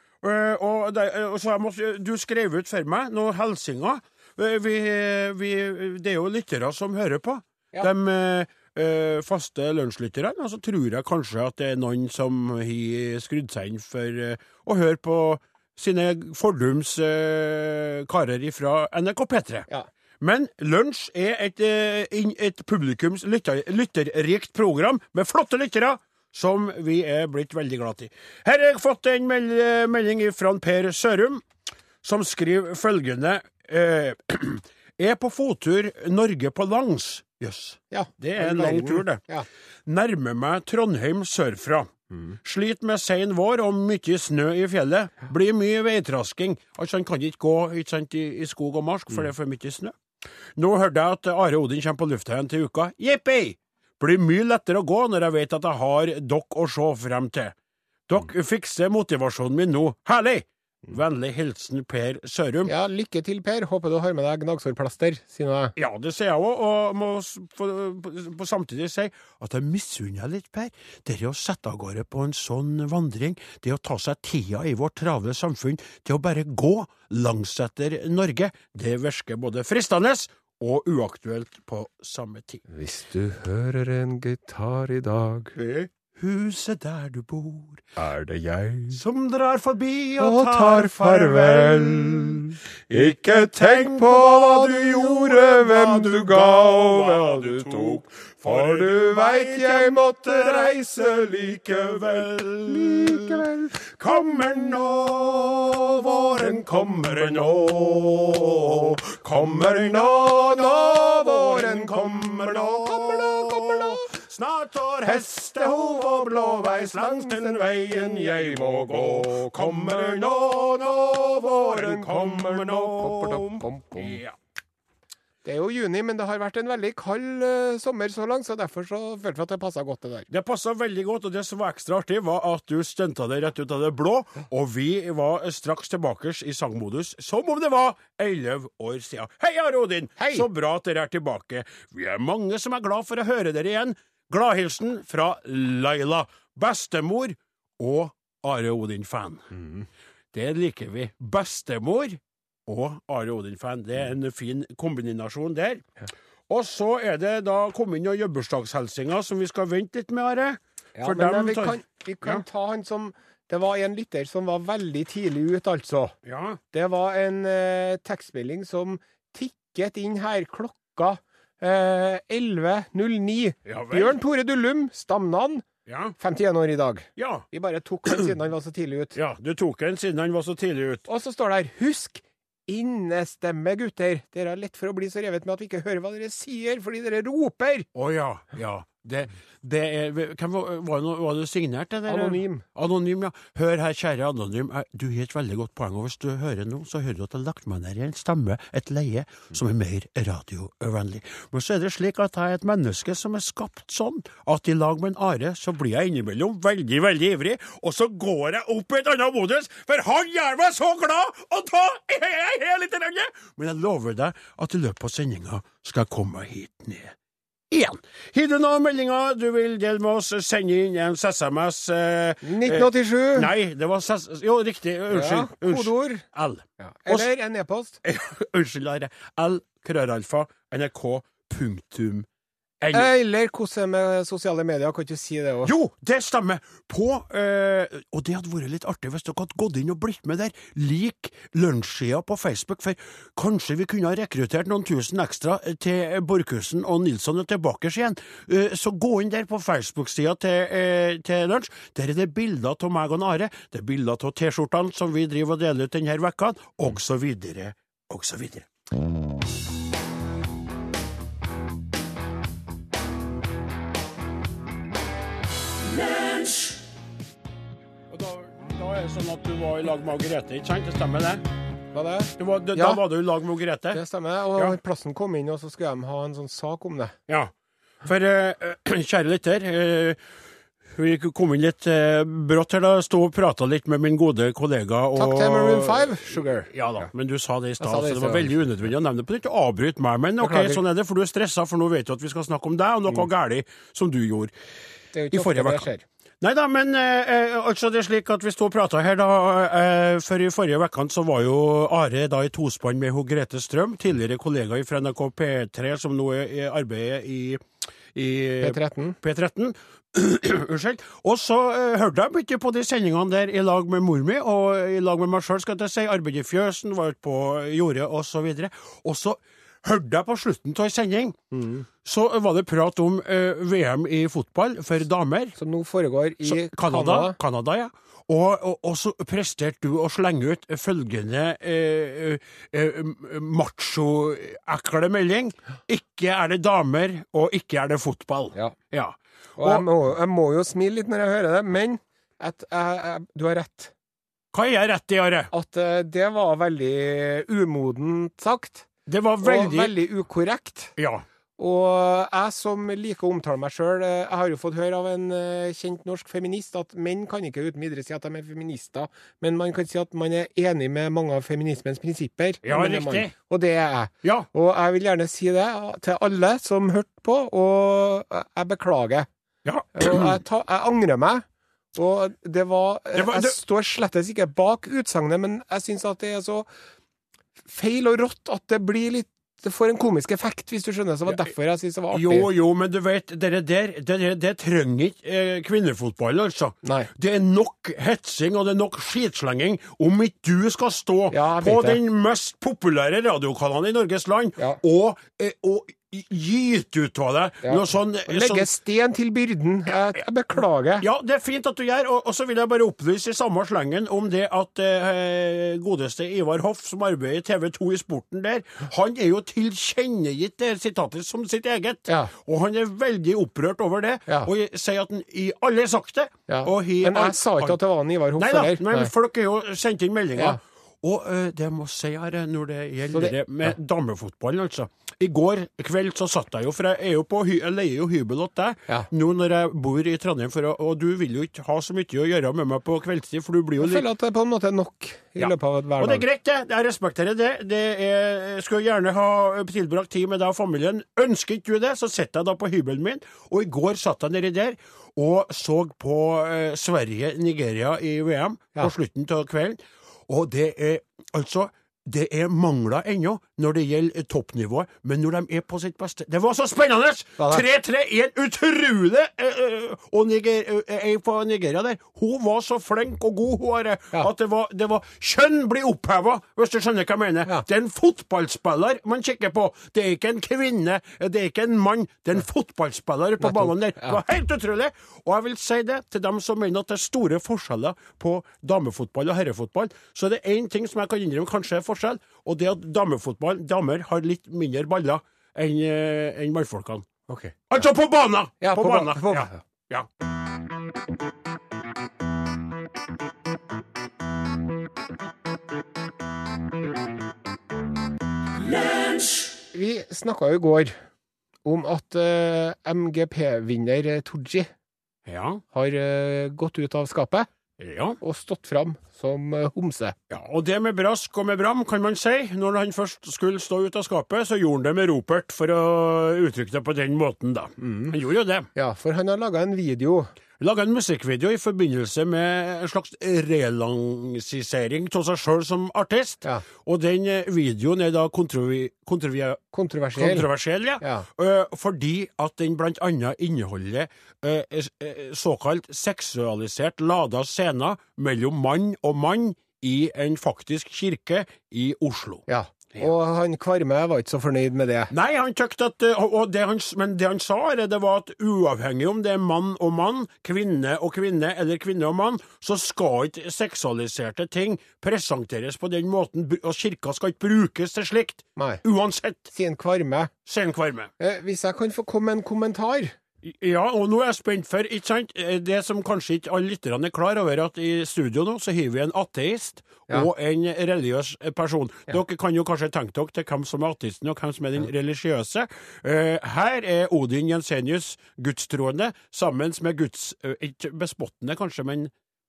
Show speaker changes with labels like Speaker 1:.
Speaker 1: Eh, og, det, eh, og så jeg må, du skrev ut for meg noen hilsener. Eh, vi, vi, det er jo lyttere som hører på.
Speaker 2: Ja.
Speaker 1: De eh, eh, faste lunsjlytterne. Og så tror jeg kanskje at det er noen som har skrudd seg inn for eh, å høre på sine fordums eh, karer fra NRK P3.
Speaker 2: Ja.
Speaker 1: Men Lunsj er et, eh, inn- et publikums lytter, lytterrikt program med flotte lyttere, som vi er blitt veldig glad i. Her har jeg fått en mel melding fra Per Sørum, som skriver følgende eh, Er på fottur Norge på langs. Jøss.
Speaker 2: Ja,
Speaker 1: Det er en lang tur, det.
Speaker 2: Ja.
Speaker 1: Nærmer meg Trondheim sørfra. Sliter med sein vår og mye snø i fjellet. Blir mye veitrasking. Altså, han kan ikke gå ikke sant, i, i skog og marsk, for det er for mye snø. Nå hørte jeg at Are Odin kommer på lufta igjen til uka. Jippi! Blir mye lettere å gå når jeg vet at jeg har dere å se frem til. Dere fikser motivasjonen min nå. Herlig! Vennlig hilsen Per Sørum.
Speaker 2: Ja, lykke til, Per. Håper du har med deg gnagsårplaster, sier nå jeg.
Speaker 1: Ja, det sier jeg òg, og må s- på- på- på samtidig si at jeg misunner deg litt, Per. Det å sette av gårde på en sånn vandring, det å ta seg tida i vårt travle samfunn til å bare gå langs etter Norge, det virker både fristende og uaktuelt på samme tid.
Speaker 2: Hvis du hører en gitar i dag,
Speaker 1: Huset der du bor,
Speaker 2: er det jeg
Speaker 1: som drar forbi
Speaker 2: og tar farvel. Ikke tenk på hva du gjorde, hvem du ga og hva du tok, for du veit jeg måtte reise likevel. Likevel.
Speaker 1: Kommer nå, våren kommer nå. Kommer nå, nå, våren kommer nå. Kommer nå, kommer nå. Snart står hestehov og blåveis langs den veien jeg må gå. Kommer nå, nå, våren kommer nå. Ja.
Speaker 2: Det er jo juni, men det har vært en veldig kald eh, sommer så langt, så derfor så følte vi at det passa godt, det der.
Speaker 1: Det passa veldig godt, og det som var ekstra artig, var at du stunta deg rett ut av det blå, og vi var straks tilbake i sangmodus, som om det var elleve år siden. Hei, Are Odin!
Speaker 2: Hei!
Speaker 1: Så bra at dere er tilbake. Vi er mange som er glad for å høre dere igjen. Gladhilsen fra Laila, bestemor og Are Odin-fan. Det liker vi. Bestemor og Are Odin-fan. Det er en fin kombinasjon der. Og så er det da kommet inn noen bursdagshilsener som vi skal vente litt med, Are.
Speaker 2: Ja,
Speaker 1: For
Speaker 2: men
Speaker 1: dem
Speaker 2: eh, vi
Speaker 1: tar-
Speaker 2: kan, vi kan
Speaker 1: Ja.
Speaker 2: ta han som Det var en lytter som var veldig tidlig ut, altså.
Speaker 1: Ja.
Speaker 2: Det var en eh, tekstmelding som tikket inn her klokka eh, 11.09.
Speaker 1: Ja vel.
Speaker 2: Bjørn Tore Dullum, stamnavn,
Speaker 1: Ja.
Speaker 2: 51 år i dag.
Speaker 1: ja.
Speaker 2: Vi bare tok han siden han var så tidlig ut.
Speaker 1: Ja, du tok en siden han var så tidlig ut.
Speaker 2: Og så står det her Husk innestemme, gutter. Dere har lett for å bli så revet med at vi ikke hører hva dere sier, fordi dere roper.
Speaker 1: Å ja. Ja. Det, det er hvem var, var, det noe, var det signert, det der?
Speaker 2: Anonym.
Speaker 1: Anonym, ja. Hør her, kjære Anonym. jeg- Du har et veldig godt poeng. og Hvis du hører nå, så hører du at jeg har lagt meg ned i en stemme, et leie, som er mer radiovennlig. Men så er det slik at jeg er et menneske som er skapt sånn at i lag med en Are, så blir jeg innimellom veldig, veldig ivrig, og så går jeg opp i et annet modus, for han gjør meg så glad, og da er jeg helt i terrenget! Men jeg lover deg at i løpet av sendinga skal jeg komme meg hit ned igjen. Har du noen meldinger du vil dele med oss, send inn en SMS. Eh, eh,
Speaker 2: 1987.
Speaker 1: Nei, det var ses, Jo, riktig. Unnskyld.
Speaker 2: Ja, kodeord.
Speaker 1: L.
Speaker 2: Ja.
Speaker 1: Og s-
Speaker 2: Eller en e-post.
Speaker 1: Unnskyld, Are. L. Krøralfa. NRK. Punktum. N.
Speaker 2: Eller hvordan med sosiale medier? Kan ikke du si det òg?
Speaker 1: Jo, det stemmer! På eh, Og det hadde vært litt artig hvis dere hadde gått inn og blitt med der. Lik lunsjsida på Facebook, for kanskje vi kunne ha rekruttert noen tusen ekstra eh, til Borchhusen og Nilsson er tilbake igjen. Eh, så gå inn der på Facebook-sida til, eh, til lunsj. Der er det bilder av meg og Are. Det er bilder av T-skjortene som vi driver og deler ut denne vekka, og så videre, og så videre. Og da, da er det sånn at du var i lag med Grete, ikke sant? Det stemmer det?
Speaker 2: Hva det?
Speaker 1: Du var, da,
Speaker 2: Ja.
Speaker 1: da var du i lag med Grete?
Speaker 2: Det stemmer. Og
Speaker 1: Ja.
Speaker 2: Plassen kom inn, og så skulle de ha en sånn sak om det.
Speaker 1: Ja. For eh, kjære lytter, eh, vi kom inn litt eh, brått her da. Sto og prata litt med min gode kollega. Og,
Speaker 2: Takk til Maroon 5, Sugar.
Speaker 1: Ja da, men du sa det i stad,
Speaker 2: sa det i
Speaker 1: så det var
Speaker 2: stad.
Speaker 1: veldig unødvendig å nevne det på nytt. Avbryt meg, men ok,
Speaker 2: Beklager. Mm.
Speaker 1: sånn er det, for du er stressa, for nå vet du at vi skal snakke om deg og noe galt som du gjorde.
Speaker 2: Det er jo
Speaker 1: I
Speaker 2: ikke
Speaker 1: forrige
Speaker 2: ofte det
Speaker 1: vekka.
Speaker 2: skjer.
Speaker 1: Nei da, men eh, eh, altså det er slik at vi sto og prata her, da. Eh, for i forrige uke så var jo Are da i tospann med hun Grete Strøm, tidligere kollega fra NRK P3, som nå er, er arbeider i, i
Speaker 2: P13.
Speaker 1: P13. Unnskyld. Og så eh, hørte jeg mye på de sendingene der i lag med mor mi, og i lag med meg sjøl, skal jeg si. Arbeid i fjøsen, var ute på jordet, og så videre. Og så hørte jeg på slutten av ei sending, så var det prat om eh, VM i fotball for damer.
Speaker 2: Som nå foregår i
Speaker 1: Så, Canada,
Speaker 2: Canada.
Speaker 1: Canada, ja. Og, og, og så presterte du å slenge ut følgende eh, eh, eh, macho-ekle melding. Ikke er det damer, og ikke er det fotball.
Speaker 2: Ja.
Speaker 1: Ja.
Speaker 2: Og jeg må, jeg må jo smile litt når jeg hører det, men at jeg- jeg- Du har rett.
Speaker 1: Hva er jeg rett i, Are?
Speaker 2: At eh, det var veldig umodent sagt.
Speaker 1: Det var
Speaker 2: Og
Speaker 1: veldig
Speaker 2: veldig ukorrekt.
Speaker 1: Ja.
Speaker 2: Og jeg som liker å omtale meg sjøl, jeg har jo fått høre av en eh, kjent norsk feminist at menn kan ikke uten videre si at de er feminister, men man kan si at man er enig med mange av feminismens prinsipper.
Speaker 1: Ja,
Speaker 2: når man er mann.
Speaker 1: riktig.
Speaker 2: Og det er jeg.
Speaker 1: ja.
Speaker 2: Og jeg vil gjerne si det til alle som hørte på, og jeg beklager.
Speaker 1: Ja.
Speaker 2: Og jeg, ta, jeg angrer meg. Og det var,
Speaker 1: Det var- det-
Speaker 2: Jeg står slettes ikke bak utsagnet, men jeg syns at det er så feil og rått at det blir litt Det får en komisk effekt, hvis du skjønner. Så det var derfor jeg syns det var artig.
Speaker 1: Jo, jo, men du vet, dere der, det, det, det trenger ikke eh, kvinnefotball, altså.
Speaker 2: Nei.
Speaker 1: Det er nok hetsing og det er nok skitslenging om ikke du skal stå
Speaker 2: Ja, jeg
Speaker 1: på
Speaker 2: vet det.
Speaker 1: den mest populære radiokanalen i Norges land
Speaker 2: Ja.
Speaker 1: og, eh, og gyte ut av deg
Speaker 2: Ja.
Speaker 1: noe sånn,
Speaker 2: Legge
Speaker 1: sånn
Speaker 2: sten til byrden. Jeg, jeg beklager.
Speaker 1: ja, det er fint at du gjør, og, og så vil jeg bare opplyse i samme slengen om det at eh, godeste Ivar Hoff, som arbeider i TV 2 i Sporten der, han er jo tilkjennegitt det sitatet som sitt eget,
Speaker 2: Ja.
Speaker 1: og han er veldig opprørt over det,
Speaker 2: Ja.
Speaker 1: og jeg sier at han i alle har sagt det.
Speaker 2: Ja.
Speaker 1: og he-
Speaker 2: Men jeg sa ikke at det var en Ivar Hoff
Speaker 1: Nei da,
Speaker 2: heller.
Speaker 1: men
Speaker 2: Nei.
Speaker 1: folk er jo sendt inn meldinger.
Speaker 2: Ja.
Speaker 1: Og eh, det må jeg si her, eh, når det
Speaker 2: Så
Speaker 1: gjelder det,
Speaker 2: det-
Speaker 1: med damefotballen, altså. I går kveld så satt jeg jo, for jeg, er jo på, hy- jeg leier jo hybel til deg
Speaker 2: Ja.
Speaker 1: nå når jeg bor i Trondheim, for, å- og du vil jo ikke ha så mye å gjøre med meg på kveldstid, for du blir jo
Speaker 2: Jeg
Speaker 1: litt
Speaker 2: føler at det på en måte er nok i
Speaker 1: Ja.
Speaker 2: løpet av et
Speaker 1: og det er
Speaker 2: hverdag.
Speaker 1: greit, det. Jeg respekterer det. det er, jeg skulle gjerne ha eh, tilbrakt tid med deg og familien. Ønsket du det, så sitter jeg da på hybelen min. Og i går satt jeg nedi der og så på eh, Sverige-Nigeria i VM på slutten av kvelden. Og det er altså det er mangler ennå når det gjelder toppnivået, men når de er på sitt beste Det var så spennende!
Speaker 2: Ja, det.
Speaker 1: 3-3 i en utrolig eh, eh, Og Niger, eh, ei fra Nigeria der, hun var så flink og god, hun Are,
Speaker 2: Ja.
Speaker 1: at det var, det var Kjønn blir oppheva, hvis du skjønner hva jeg mener.
Speaker 2: Ja.
Speaker 1: Det er en fotballspiller man kikker på. Det er ikke en kvinne, det er ikke en mann. Det er en fotballspiller på banen der. Det var helt utrolig! Og jeg vil si det til dem som mener at det er store forskjeller på damefotball og herrefotball, så er det én ting som jeg kan innrømme kanskje er forskjell, og det er at damefotball, damer, har litt mindre baller enn eh, enn mannfolkene.
Speaker 2: Ok.
Speaker 1: Altså på banen!
Speaker 2: Ja,
Speaker 1: på,
Speaker 2: på ba-
Speaker 1: banen.
Speaker 2: på-
Speaker 1: ja. ja.
Speaker 2: Vi snakka jo i går om at eh, MGP-vinner eh, Tooji
Speaker 1: Ja.
Speaker 2: har eh, gått ut av skapet
Speaker 1: Ja.
Speaker 2: og stått fram som eh, homse.
Speaker 1: ja, og det med brask og med bram, kan man si. Når han først skulle stå ut av skapet, så gjorde han det med ropert, for å uttrykke det på den måten, da.
Speaker 2: Mm.
Speaker 1: Han gjorde jo det.
Speaker 2: Ja, for han har laga en video.
Speaker 1: Laga en musikkvideo i forbindelse med en slags relansisering av seg sjøl som artist,
Speaker 2: Ja.
Speaker 1: og den eh, videoen er da kontrovi... kontrovi
Speaker 2: Kontroversiell.
Speaker 1: kontroversiell, ja.
Speaker 2: Ja.
Speaker 1: Eh, fordi at den blant annet inneholder eh, s- eh, såkalt seksualisert lada scener mellom mann og mann i en faktisk kirke i Oslo.
Speaker 2: ja. Og han Kvarme var ikke så fornøyd med det.
Speaker 1: Nei, han tøkte at, eh, og og det han, s- men det han sa, er det var at uavhengig om det er mann og mann, kvinne og kvinne, eller kvinne og mann, så skal ikke seksualiserte ting presenteres på den måten, br- og kirka skal ikke brukes til slikt.
Speaker 2: Nei.
Speaker 1: Uansett,
Speaker 2: Sier han Kvarme.
Speaker 1: sier han Kvarme.
Speaker 2: Eh, hvis jeg kan få komme med en kommentar?
Speaker 1: Ja, og nå er jeg spent for, ikke sant, eh, det som kanskje ikke alle lytterne er klar over, at i studio nå så har vi en ateist
Speaker 2: Ja.
Speaker 1: og en religiøs eh, person. Dere kan jo kanskje tenke dere til hvem som er ateisten og hvem som er den religiøse. Eh, Her er Odin Jensenius gudstroende sammen med guds, eh, ikke bespottende kanskje, men